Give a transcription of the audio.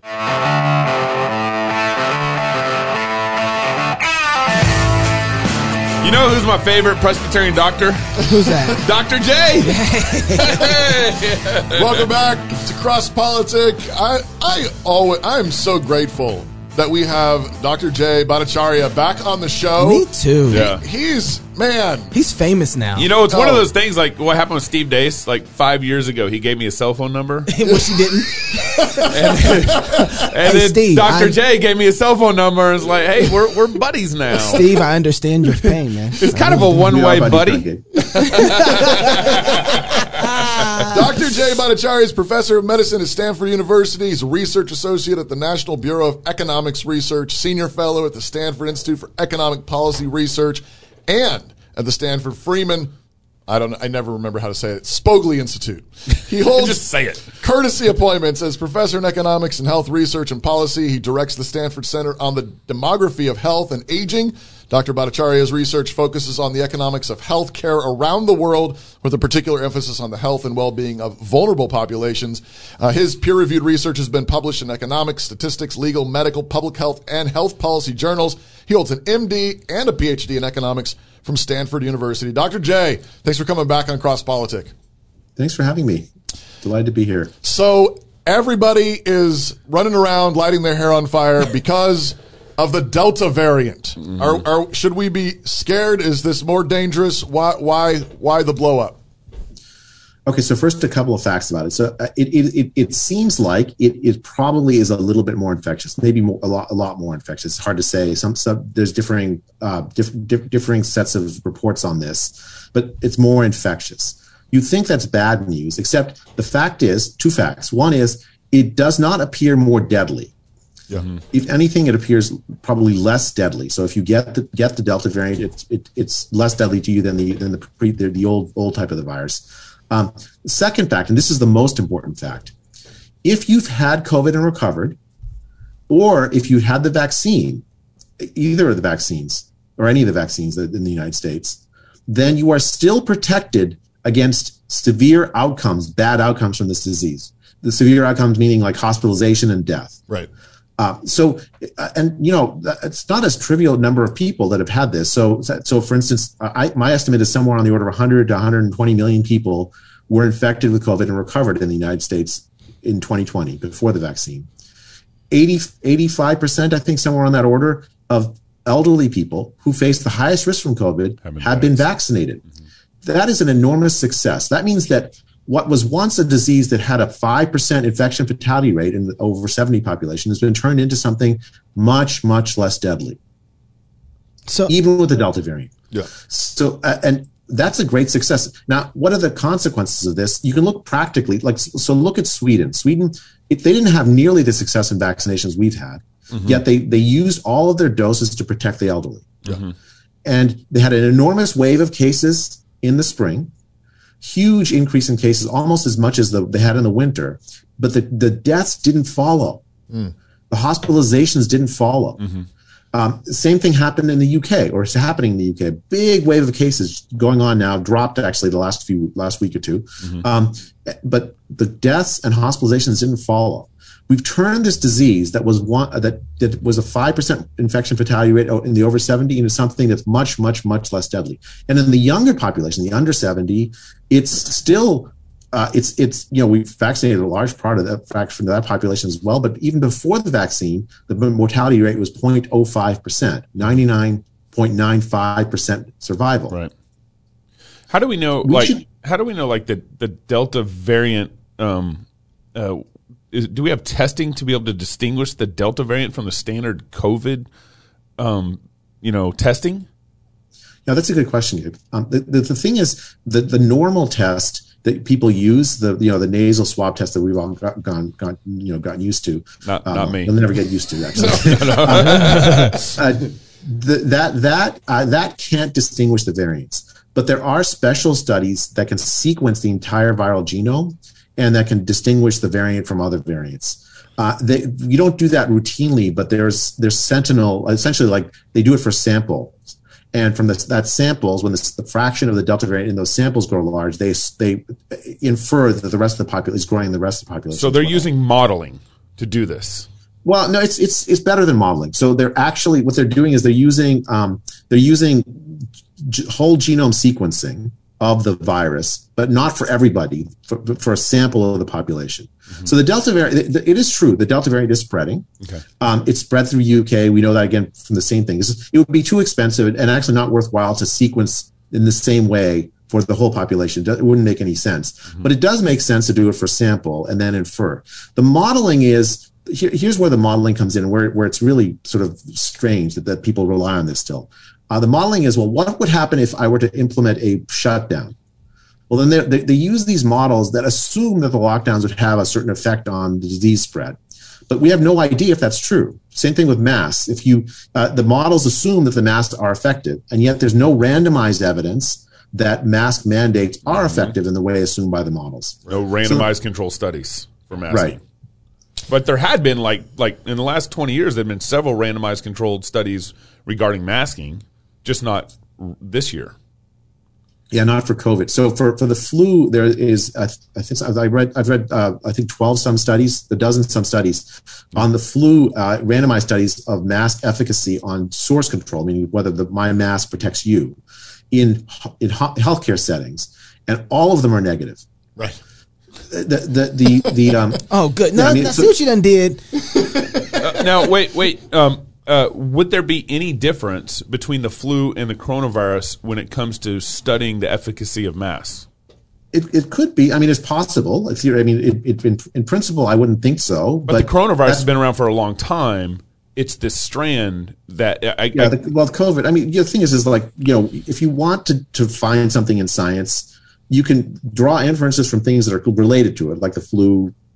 You know who's my favorite Presbyterian doctor? Who's that? Dr. J. Welcome back to Cross Politic. I I always I am so grateful that we have Dr. Jay Bhattacharya back on the show. Me too. Yeah. He's, man. He's famous now. You know, it's one Oh. of those things like what happened with Steve Dace. Like five years ago, he gave me a cell phone number. Wish he didn't. And then Steve, Dr. I'm- J gave me a cell phone number and was like, hey, we're, we're buddies now. Steve, I understand your pain, man. It's kind of a one way buddy. Uh, Dr. Jay Bhattacharya is professor of medicine at Stanford University. He's a research associate at the National Bureau of Economics Research, senior fellow at the Stanford Institute for Economic Policy Research, and at the Stanford Freeman. I don't. I never remember how to say it. Spogli Institute. He holds Just say it. courtesy appointments as professor in economics and health research and policy. He directs the Stanford Center on the Demography of Health and Aging. Dr. Bhattacharya's research focuses on the economics of health care around the world, with a particular emphasis on the health and well being of vulnerable populations. Uh, his peer reviewed research has been published in economics, statistics, legal, medical, public health, and health policy journals. He holds an MD and a PhD in economics from Stanford University. Dr. J, thanks for coming back on Cross Politic. Thanks for having me. Delighted to be here. So everybody is running around lighting their hair on fire because of the Delta variant. Are, are, should we be scared? Is this more dangerous? Why why why the blow up? Okay, so first, a couple of facts about it. So uh, it, it, it, it seems like it, it probably is a little bit more infectious, maybe more, a lot a lot more infectious. It's hard to say. Some sub there's differing uh, diff, diff, differing sets of reports on this, but it's more infectious. You think that's bad news, except the fact is two facts. One is it does not appear more deadly. Yeah. if anything, it appears probably less deadly. So if you get the get the Delta variant, it's it, it's less deadly to you than the than the pre, the, the old old type of the virus. Um, second fact, and this is the most important fact: if you've had COVID and recovered, or if you had the vaccine, either of the vaccines or any of the vaccines that- in the United States, then you are still protected against severe outcomes, bad outcomes from this disease. The severe outcomes meaning like hospitalization and death. Right. Uh, so, uh, and you know, th- it's not a trivial number of people that have had this. So, so for instance, I, my estimate is somewhere on the order of 100 to 120 million people were infected with COVID and recovered in the United States in 2020 before the vaccine. 80, 85%, I think, somewhere on that order of elderly people who face the highest risk from COVID have been, vaccinated. That is an enormous success. That means that what was once a disease that had a 5% infection fatality rate in the over 70 population has been turned into something much, much less deadly. So even with the Delta variant. Yeah. So, uh, and that's a great success. Now, what are the consequences of this? You can look practically, like, so look at Sweden. Sweden, it, they didn't have nearly the success in vaccinations we've had, Mhm. yet they, they used all of their doses to protect the elderly. And they had an enormous wave of cases in the spring, huge increase in cases, almost as much as the, they had in the winter, but the, the deaths didn't follow. The hospitalizations didn't follow. Um, same thing happened in the UK, or it's happening in the UK. Big wave of cases going on now. Dropped actually the last few last week or 2 Um, but the deaths and hospitalizations didn't follow. We've turned this disease that was one that that was a five percent infection fatality rate in the over seventy into something that's much much much less deadly. And in the younger population, the under seventy, it's still uh, it's it's you know we've vaccinated a large part of that fraction of that population as well. But even before the vaccine, the mortality rate was 0.05 percent, 99.95 percent survival. Right. How do we know? We like, should- how do we know? Like the the Delta variant. Um, uh, is, do we have testing to be able to distinguish the Delta variant from the standard COVID? Um, you know, testing. Now that's a good question, Gabe. Um, the, the, the thing is, the, the normal test that people use, the you know the nasal swab test that we've all got, gone, gone you know gotten used to. uh, Not- not me. You'll never get used to actually. No, no, no. Uh, th- that that uh, that can't distinguish the variants, but there are special studies that can sequence the entire viral genome and that can distinguish the variant from other variants. Uh, they, you don't do that routinely, but there's there's sentinel essentially like they do it for samples, and from the, that samples when the, the fraction of the delta variant in those samples grow large, they they infer that the rest of the population is growing the rest of the population. So they're using modeling to do this. Well, no, it's it's it's better than modeling. So they're actually what they're doing is they're using um, they're using g- whole genome sequencing of the virus, but not for everybody, for, for a sample of the population. So the Delta variant, it- it is true, the Delta variant is spreading. Okay. Um, it spread through UK. We know that again from the same thing. This is- It would be too expensive and actually not worthwhile to sequence in the same way for the whole population. It wouldn't make any sense. But it does make sense to do it for sample and then infer. The modeling is here, here's where the modeling comes in, where where it's really sort of strange that, that people rely on this still. Uh, the modeling is well, what would happen if I were to implement a shutdown? Well, then they, they, they use these models that assume that the lockdowns would have a certain effect on the disease spread. But we have no idea if that's true. Same thing with masks. If you, uh, the models assume that the masks are effective, and yet there's no randomized evidence that mask mandates are effective in the way assumed by the models. No randomized control studies for masking. Right. E. But there had been like like in the last twenty years, there've been several randomized controlled studies regarding masking, just not r- this year. Yeah, not for COVID. So for, for the flu, there is I th- I think I read I've read uh, I think twelve some studies, a dozen some studies on the flu, uh, randomized studies of mask efficacy on source control, meaning whether the my mask protects you, in h- in ho- healthcare settings, and all of them are negative. Right. The the the, the um. Oh, good. No, Yeah, I mean, no, so- see what you done did. Uh, now wait wait um, uh, would there be any difference between the flu and the coronavirus when it comes to studying the efficacy of masks? It, it could be. I mean, it's possible. If you, I mean, it, it, in, in principle, I wouldn't think so. But, But, the coronavirus has been around for a long time. It's this strand that I, I, yeah, the, well, the COVID. I mean, the thing is, is like you know, if you want to to find something in science, you can draw inferences from things that are related to it, like the flu